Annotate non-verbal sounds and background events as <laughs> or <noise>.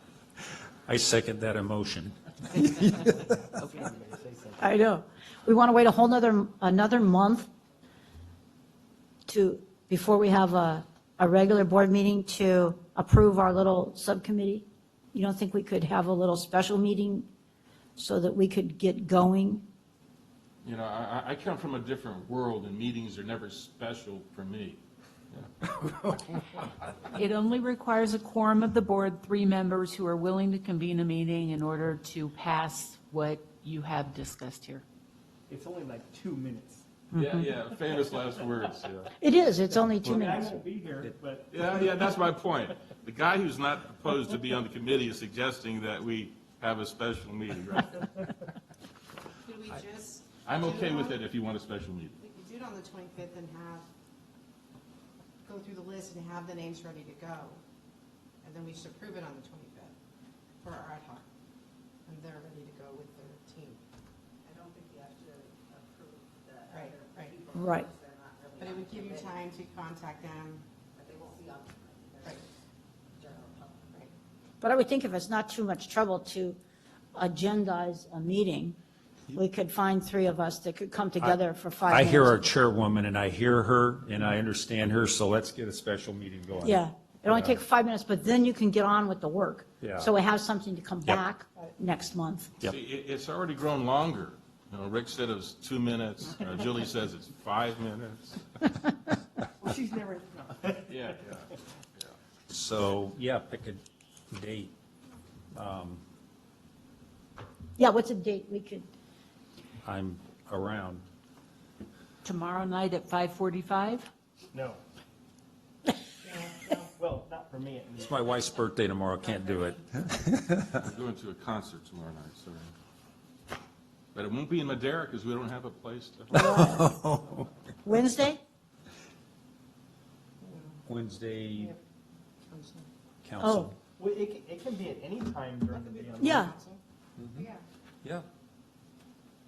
I second that emotion. I know. We want to wait a whole nother, another month to, before we have a, a regular board meeting to approve our little subcommittee? You don't think we could have a little special meeting so that we could get going? You know, I, I- I come from a different world, and meetings are never special for me. It only requires a quorum of the board, three members who are willing to convene a meeting in order to pass what you have discussed here. <laughs> It's only like two minutes. Mm-hmm. Yeah, yeah, famous last <laughs> words, yeah. It is, it's only I two mean, I minutes. won't be here, but Yeah, yeah, that's my point. The guy who's not proposed to be on the committee is suggesting that we have a special meeting, right? Could we just? I'm do okay with on- it if you want a special meeting. We could do it on the twenty-fifth and have, go through the list and have the names ready to go. And then we should approve it on the twenty-fifth for our ad hoc. And they're ready to go with their team. I don't think you have to approve the Right, other right. people. Right. because they're not really But it on would give you committee, time to contact them. But they won't be on the committee. They're Right. general public. Right. But I would think if it's not too much trouble to agendize a meeting, we could find three of us that could come together for five I minutes. hear our chairwoman and I hear her and I understand her, so let's get a special meeting going. Yeah, it only Yeah. takes five minutes, but then you can get on with the work. Yeah. So we have something to come Yep. back next month. Yep. See, it, it's already grown longer. You know, Rick said it was two minutes, uh, Julie says it's five minutes. Well, she's never, <laughs> Yeah, yeah. So, yeah, pick a date. Yeah, what's a date we could, I'm around. Tomorrow night at 5:45? <laughs> no. Well, not for me at least. It's my wife's birthday tomorrow, can't do it. I'm going to a concert tomorrow night, sorry. But it won't be in Madera because we don't have a place to. Wednesday? Wednesday, Oh, Oh. council. Well, it, can- it can be at any time during the day. on the- yeah, yeah. Yeah.